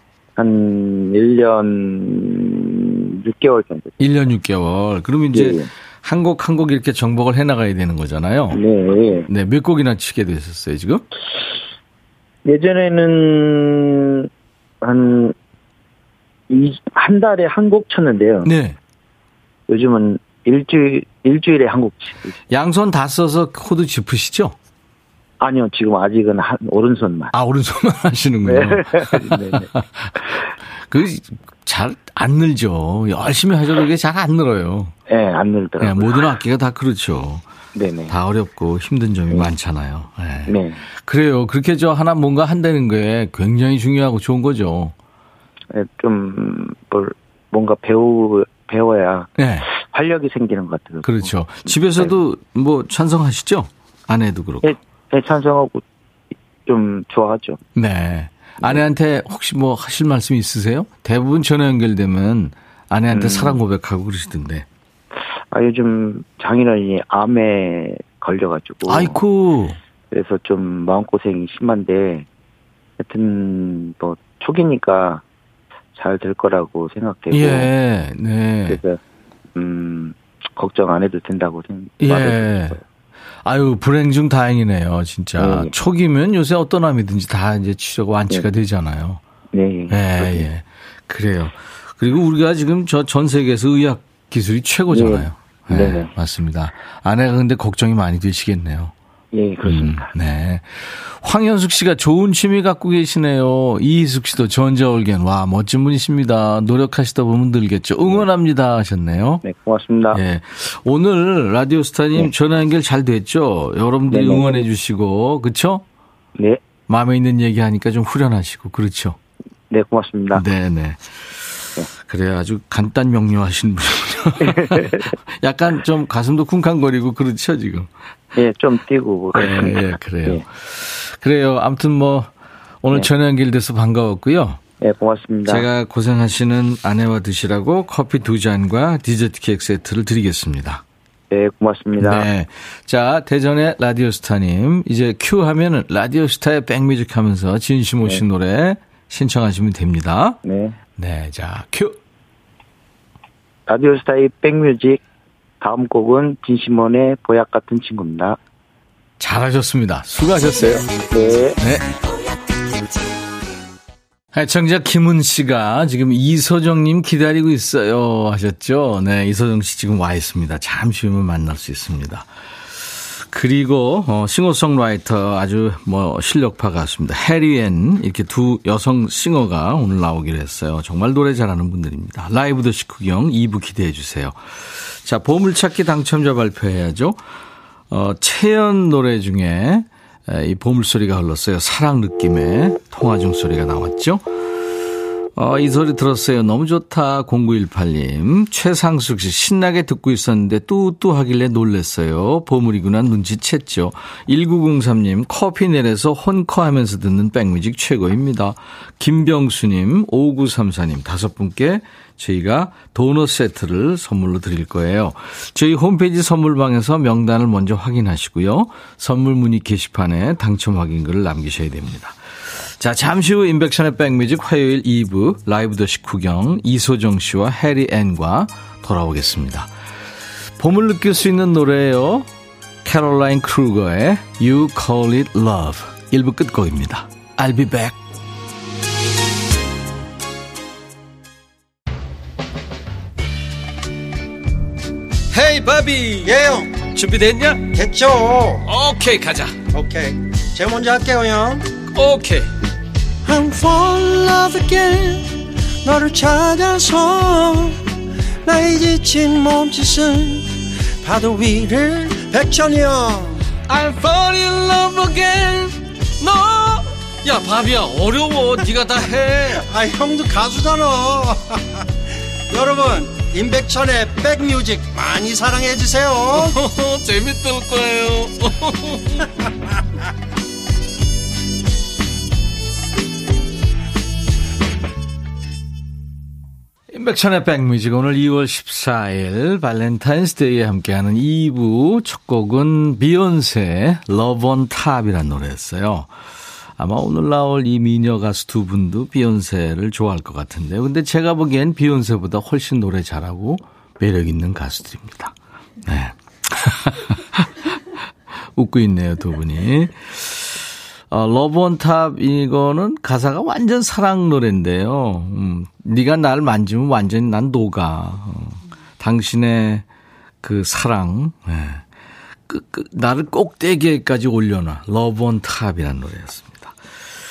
한 1년 6개월 정도. 1년 6개월. 그러면 이제 예, 예. 한곡 한 곡 이렇게 정복을 해 나가야 되는 거잖아요. 네. 예. 네, 몇 곡이나 치게 되셨어요, 지금? 예전에는 한, 이, 한 달에 한 곡 쳤는데요. 네. 요즘은 일주일, 일주일에 한곡 치고 있어요. 양손 다 써서 코드 짚으시죠? 아니요, 지금 아직은 한, 오른손만. 아, 오른손만 하시는군요. 네. 네, 네. 그, 잘 안 늘죠. 열심히 하셔도 그게 잘 안 늘어요. 네, 안 네, 늘더라고요. 모든 악기가 다 그렇죠. 네네. 다 어렵고 힘든 점이 많잖아요. 네. 네. 그래요. 그렇게 저 하나 뭔가 한다는 게 굉장히 중요하고 좋은 거죠. 네, 좀, 뭘, 뭔가 배우, 배워야 네. 활력이 생기는 것 같아요. 그렇죠. 집에서도 뭐 찬성하시죠? 아내도 그렇고. 네, 네, 찬성하고 좀 좋아하죠. 네. 아내한테 혹시 뭐 하실 말씀 있으세요? 대부분 전화 연결되면 아내한테 음. 사랑 고백하고 그러시던데. 아, 요즘 장인어른이 암에 걸려가지고. 아이쿠. 그래서 좀 마음고생이 심한데, 하여튼, 뭐, 초기니까 잘 될 거라고 생각되고. 예, 네. 그래서, 음, 걱정 안 해도 된다고 예. 생각해요. 아유, 불행 중 다행이네요, 진짜. 네. 초기면 요새 어떤 암이든지 다 이제 치료가 완치가 되잖아요. 네. 예, 예. 그래요. 그리고 우리가 지금 저 전 세계에서 의학 기술이 최고잖아요. 네. 예, 네네. 맞습니다. 아내가 근데 걱정이 많이 되시겠네요. 예, 그렇습니다. 음, 네. 황현숙 씨가 좋은 취미 갖고 계시네요. 이희숙 씨도 전자올겐. 와, 멋진 분이십니다. 노력하시다 보면 늘겠죠. 응원합니다. 하셨네요. 네, 고맙습니다. 예. 오늘 라디오 스타님 네. 전화 연결 잘 됐죠? 여러분들이 네네. 응원해 주시고, 그쵸? 네. 마음에 있는 얘기 하니까 좀 후련하시고, 그렇죠? 네, 고맙습니다. 네네. 그래 아주 간단 명료하신 분이군요. 약간 좀 가슴도 쿵쾅거리고 그렇죠 지금. 예, 좀 뛰고. 예, 예 그래요. 예. 그래요. 아무튼 뭐 오늘 네. 전화 연결돼서 반가웠고요. 네, 고맙습니다. 제가 고생하시는 아내와 드시라고 커피 두 잔과 디저트 케이크 세트를 드리겠습니다. 네, 고맙습니다. 네. 자, 대전의 라디오스타님. 이제 큐 하면은 라디오스타의 백뮤직 하면서 진심 오신 노래 신청하시면 됩니다. 네. 네. 자, 큐. 라디오 스타의 백뮤직. 다음 곡은 진심원의 보약 같은 친구입니다. 잘하셨습니다. 수고하셨어요. 네. 네. 애청자 김은 씨가 지금 이소정님 기다리고 있어요 하셨죠? 네, 이소정 씨 지금 와 있습니다. 잠시 후면 만날 수 있습니다. 그리고 어, 싱어송라이터 아주 뭐 실력파 가수입니다. 해리앤 이렇게 두 여성 싱어가 오늘 나오기로 했어요. 정말 노래 잘하는 분들입니다. 라이브 더 식후경 2부 기대해 주세요. 자, 보물찾기 당첨자 발표해야죠. 어, 채연 노래 중에 에, 이 보물소리가 흘렀어요. 사랑 느낌의 통화 중 소리가 나왔죠. 어, 이 소리 들었어요. 너무 좋다. 0918님. 최상숙 씨, 신나게 듣고 있었는데 뚜뚜 하길래 놀랬어요. 보물이구나 눈치챘죠. 1903님, 커피 내려서 혼커 하면서 듣는 백뮤직 최고입니다. 김병수님, 5934님, 다섯 분께 저희가 도넛 세트를 선물로 드릴 거예요. 저희 홈페이지 선물방에서 명단을 먼저 확인하시고요. 선물 문의 게시판에 당첨 확인글을 남기셔야 됩니다. 자, 잠시 후 인백션의 백뮤직 화요일 2부 라이브 더 식후경 이소정 씨와 해리 앤과 돌아오겠습니다. 봄을 느낄 수 있는 노래예요. 캐롤라인 크루거의 You Call It Love 1부 끝곡입니다. I'll be back. 헤이 바비 예영 준비됐냐? 됐죠 오케이 가자 오케이 제가 먼저 할게요 형 오케이. I'm fall in love again. 너를 찾아서 나의 지친 몸짓은 파도 위를 백천이 형 I'm fall in love again. 너야 바비야 어려워. 네가 다 해. 아 형도 가수잖아. 여러분 임백천의 백뮤직 많이 사랑해 주세요. 재밌을 거예요 임백천의 백뮤직 오늘 2월 14일 발렌타인스데이에 함께하는 2부 첫 곡은 비욘세 Love on Top이라는 노래였어요. 아마 오늘 나올 이 미녀 가수 두 분도 비욘세를 좋아할 것 같은데요. 근데 제가 보기엔 비욘세보다 훨씬 노래 잘하고 매력 있는 가수들입니다. 네. 웃고 있네요, 두 분이. 어, 러브 온탑 이거는 가사가 완전 사랑 노래인데요. 음, 네가 날 만지면 완전히 난 녹아. 어, 당신의 그 사랑, 네. 그, 그, 나를 꼭대기에까지 올려놔. 러브 온 탑이라는 노래였습니다.